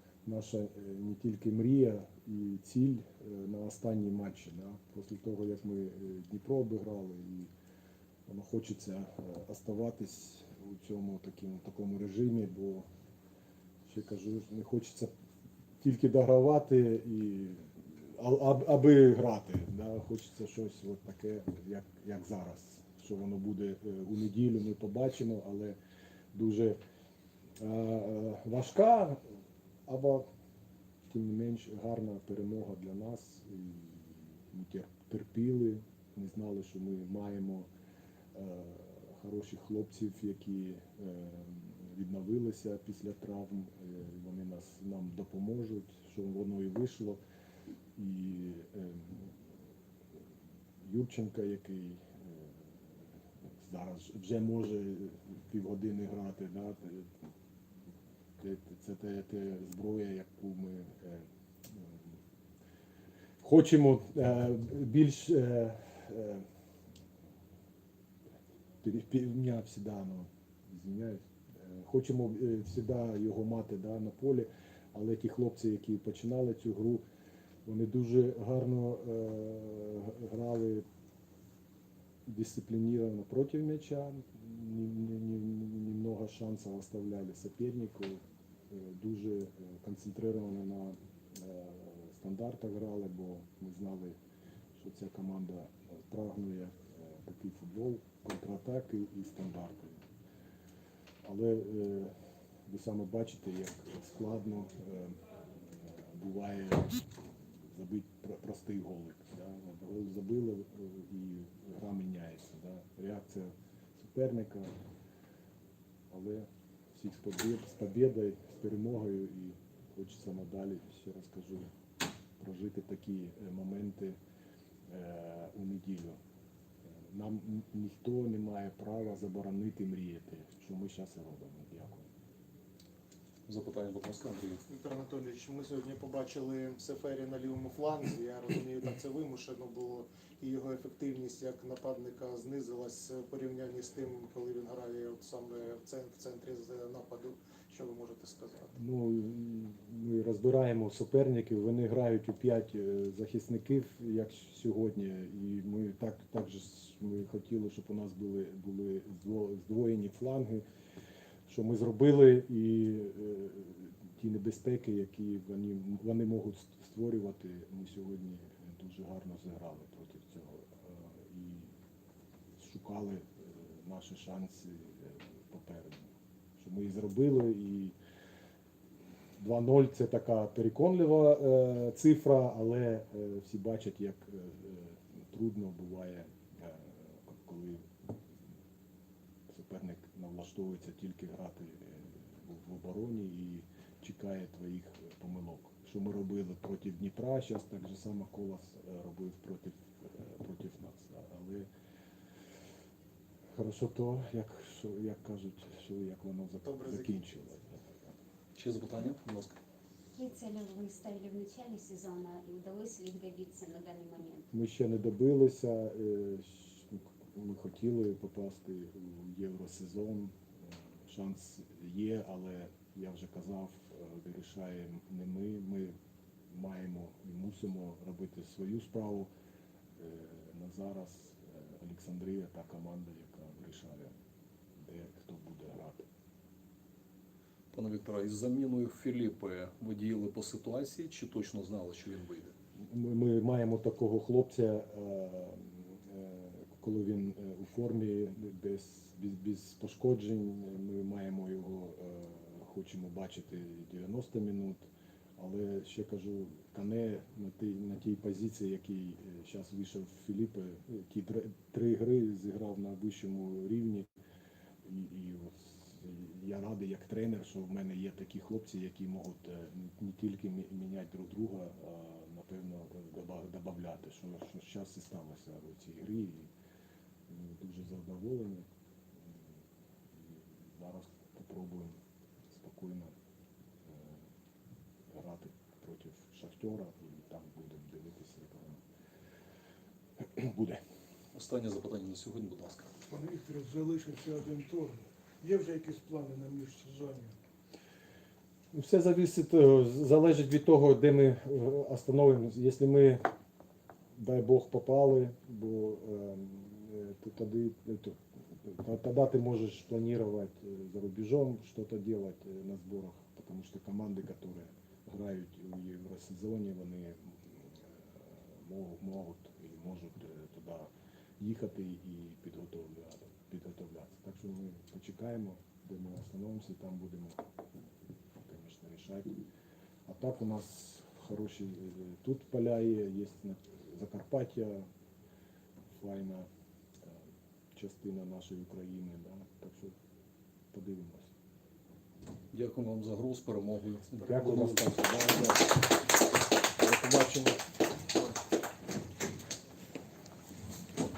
наша е, не тільки мрія і ціль на останній матчі. Да? Після того, як ми Дніпро обіграли, і хочеться е, оставатись у цьому такому, такому режимі, бо ще кажу, не хочеться тільки догравати і аби грати. Да? Хочеться щось от таке, як, як зараз. Що воно буде е, у неділю, ми побачимо, але дуже е, важка, або тим не менш гарна перемога для нас. Ми терпіли, ми знали, що ми маємо хороших хлопців, які е, відновилися після травм. е, Вони нас нам допоможуть, що воно і вийшло. І е, Юрченка, який е, зараз вже може півгодини грати. Да? Це, те, те зброя, яку ми е, е, хочемо е, більш е, е, пере- пере- у меня всегда, ну, извиняюсь, е, хочемо е, всегда його мати да, на полі, але ті хлопці, які починали цю гру, вони дуже гарно е, грали дисциплинированно против мяча, не- не- не- немного шансов оставляли сопернику, е, дуже концентровано на стандартах грали, бо ми знали, що ця команда прагнує такий футбол, контратаки і стандарти. Але е, ви саме бачите, як складно е, буває забити простий голик. Да? Гол забили е, і гра міняється. Да? Реакція суперника, але всіх з побєдою, з перемогою і хочеться надалі, ще раз кажу, прожити такі е, моменти е, у неділю. Нам ніхто не має права заборонити мріяти, що ми зараз і робимо. Дякую. Запитання, будь ласка, Андрій. Віктор Анатолійович, ми сьогодні побачили Сефері на лівому фланзі. Я розумію, так це вимушено було, і його ефективність як нападника знизилась в порівнянні з тим, коли він грає от саме в центрі, в центрі з нападу. Що ви можете сказати? Ну, розбираємо суперників, вони грають у п'ять е, захисників, як сьогодні. І ми так, так же ми хотіли, щоб у нас були, були здвоєні фланги, що ми зробили, і е, ті небезпеки, які вони, вони можуть створювати, ми сьогодні дуже гарно зіграли проти цього. Е, І шукали наші шанси попереду. Що ми і зробили, і 2-0 це така переконлива е, цифра, але е, всі бачать, як е, трудно буває, коли суперник налаштовується тільки грати в- обороні і чекає твоїх помилок. Що ми робили проти Дніпра, зараз так же само Колос робив проти, проти нас. Але хорошо то, як, що, як кажуть, що як воно зак- Добре закінчилось. Ще запитання, будь ласка. Какие цели вы ставили в начале сезона и удалось ли их добиться на данный момент? Ми ще не добилися. е, Ми хотіли попасти у євросезон. Е, Шанс є, але я вже казав, е, вирішає не ми. Ми маємо і мусимо робити свою справу. На зараз Олександрія та команда, яка вирішає, де хто буде грати. Пане Вікторе, із заміною Філіппи ви діяли по ситуації чи точно знали, що він вийде? Ми, ми маємо такого хлопця, е, е, коли він е, у формі без, без, без пошкоджень. Ми маємо його, хочемо бачити 90 минут. Але ще кажу, Кане на тій, на тій позиції, який зараз вийшов Філіппе, е, ті три гри зіграв на вищому рівні. Я радий як тренер, що в мене є такі хлопці, які можуть е, не тільки міняти друг друга, а напевно додати, що, що зараз і сталося у цій грі. І дуже задоволені. І зараз спробуємо спокійно е, грати проти Шахтера і там будемо дивитися, як воно буде. Останнє запитання на сьогодні, будь ласка. Пане Вікторе, залишився один тур. Є вже якісь плани на міжсезоння? Ну, все зависить, е, залежить від того, де ми е, остановимося. Якщо ми, дай Бог, попали, бо ем, е, тоді тогда ты можешь планировать за рубежом что-то на зборах, потому что команди, которые грають в Євросезоні, вони можуть можуть туди їхати і підготовлювати ми почекаємо, де ми остановимося, там будемо конечно, решать. А так у нас хороші е, тут поля є, є Закарпаття, файна е, частина нашої України. Да? Так що подивимось. Дякую вам за гру з перемогою. Дякую. До побачення.